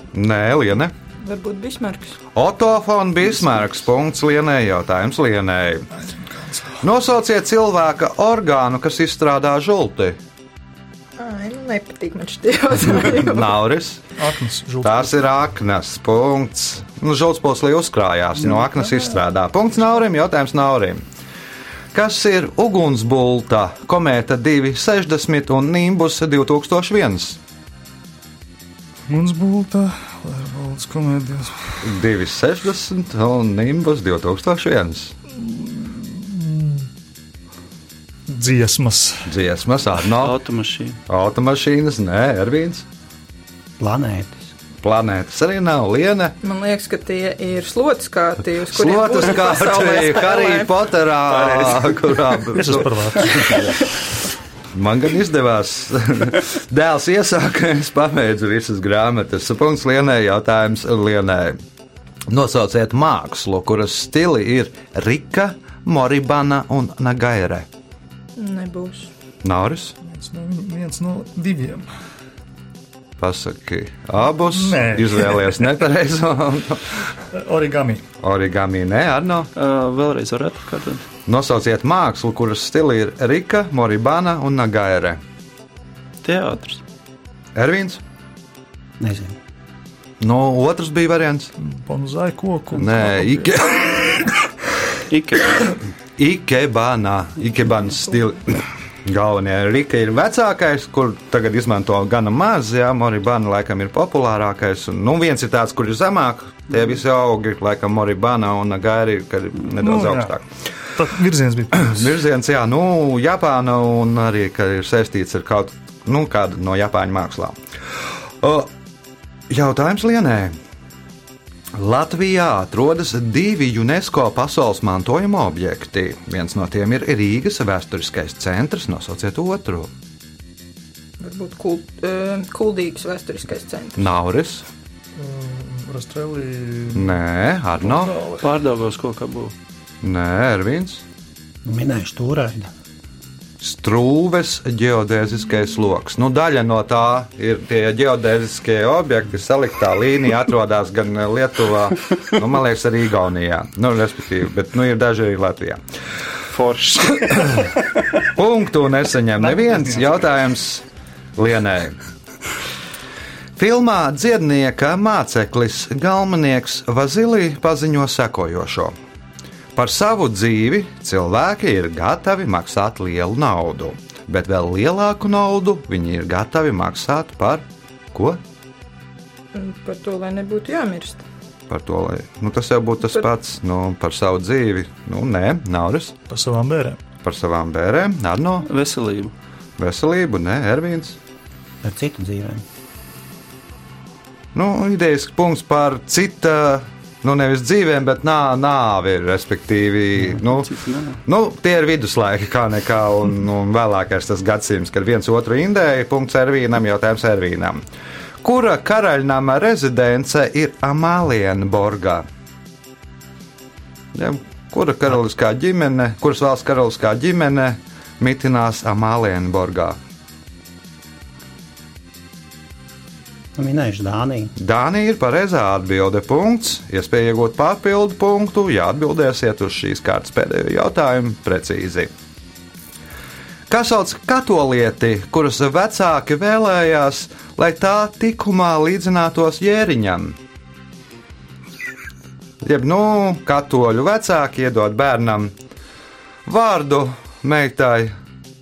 Nē, Liene. Varbūt Bismarks. Oto von Bismarks. Punkts Lienai. Jautājums Lienai. Nosauciet cilvēka orgānu, kas izstrādā žulti. Ai, nepatīk man šie jautājumi. Nauris. Aknas žults. Tās ir aknas. Punkts. Nu, Žultspolslī uzkrājās, no aknas izstrādā. Punkts Naurim. Jautājums Naurim. Kas ir ugunsbulta, komēta 260 un Nimbus 2001? Mums būtu Lērvaldes komēdijas. 260 un Nimbus 2001. Dziesmas. Dziesmas, Arno, Automašīna. automašīnas, nē, Ervīns. Planētas. Planētas arī nav liena. Man liekas, ka tie ir slotas kārti, uz kuriem Slotas būtu kā arī. Potterā, kurā Es esmu par vārdu. man gan izdevās. Dēls iesāka, es pabeidzu visas grāmatas. Punkts lienai, jautājums lienai. Nosauciet mākslu, kuras stili ir Rika, Moribana un Nagaire. Nebūs. Nauris, Viens no, viens no diviem. pasaki abus. Nē. Izvēlējies nepareizo. Origami. Origami, nē, Arno. Uh, vēlreiz varētu atkārtot. Nosauciet mākslu, kuras stili ir Rika, Moribana un Nagaire. Teātris. Ervīns. Nezinu. No otrs bija variants. Bonzai koku. Nē, Ike. Ikea. Ikebana, Ikebanas stila. Galvenie Rika ir vecākais, kur tagad izmanto gana maz, jā, Moribana laikam ir populārākais. Un, nu, viens ir tāds, kur ir zemāk, tie visi augi, laikam Moribana un Nagairi, kad ir nedaudz Nu, jā. augstāk. Tad virziens bija. Virziens, jā, nu, Japāna un arī, ka ir saistīts ar kaut nu, kādu no Japāņu mākslām. O, jautājums Lienē. Latvijā atrodas divi UNESCO pasaules mantojuma objekti. Viens no tiem ir Rīgas vēsturiskais centrs, nosauciet otru. Varbūt kul, uh, kuldīgs vēsturiskais centrs. Nauris, Rastrēlī. Nē, Arno, Pārdagos kaut kā būtu. Nē, Ervins. Minējuši stūraini. Strūves geodēziskais lokus. Nu, daļa no tā ir tie geodēziskie objekti. Saliktā līnija atrodas gan Lietuvā, nu, man liekas, arī Igaunijā. Nu, respektīvi, bet nu, ir daži arī Latvijā. Forši. Punktu nesaņem neviens jautājums Lienai. Filmā dziednieka māceklis Galmanieks Vazilī paziņo sekojošo. Par savu dzīvi cilvēki ir gatavi maksāt lielu naudu, bet vēl lielāku naudu viņi ir gatavi maksāt par ko? Par to, lai nebūtu jāmirst. Par to, lai nu, tas jau būtu tas pats nu, par savu dzīvi. Nu, nē, Nauris, Par savām bērniem. par savām bērnēm, Arno, Veselību. veselību, nē, Ervīns. Ar citu dzīvēm. Nu, idejas punkts par cita, nu, nevis dzīvēm, bet nā, nāvi, respektīvi. Nu, Citi nē. nu, tie ir viduslaiki, kā nekā, un, un vēlākais tas gadsimts, kad viens otru indēja. Punkts Ervīnam, jautājums Ervīnam. Kura karaļnama rezidence ir Amālienborgā? Ja, kura karaliskā ģimene, kuras valsts karaliskā ģimene mitinās Amālienborgā? Minējuši Dāniju. Dānija ir pareizā atbilde. Punkts. Iespēja iegūt papildu punktu, ja atbildēsiet uz šīs kārtas pēdējo jautājumu precīzi. Kā sauc katolieti, kuras vecāki vēlējās, lai tā tikumā līdzinātos jēriņam? Jeb, nu, katoļu vecāki iedod bērnam vārdu meitai,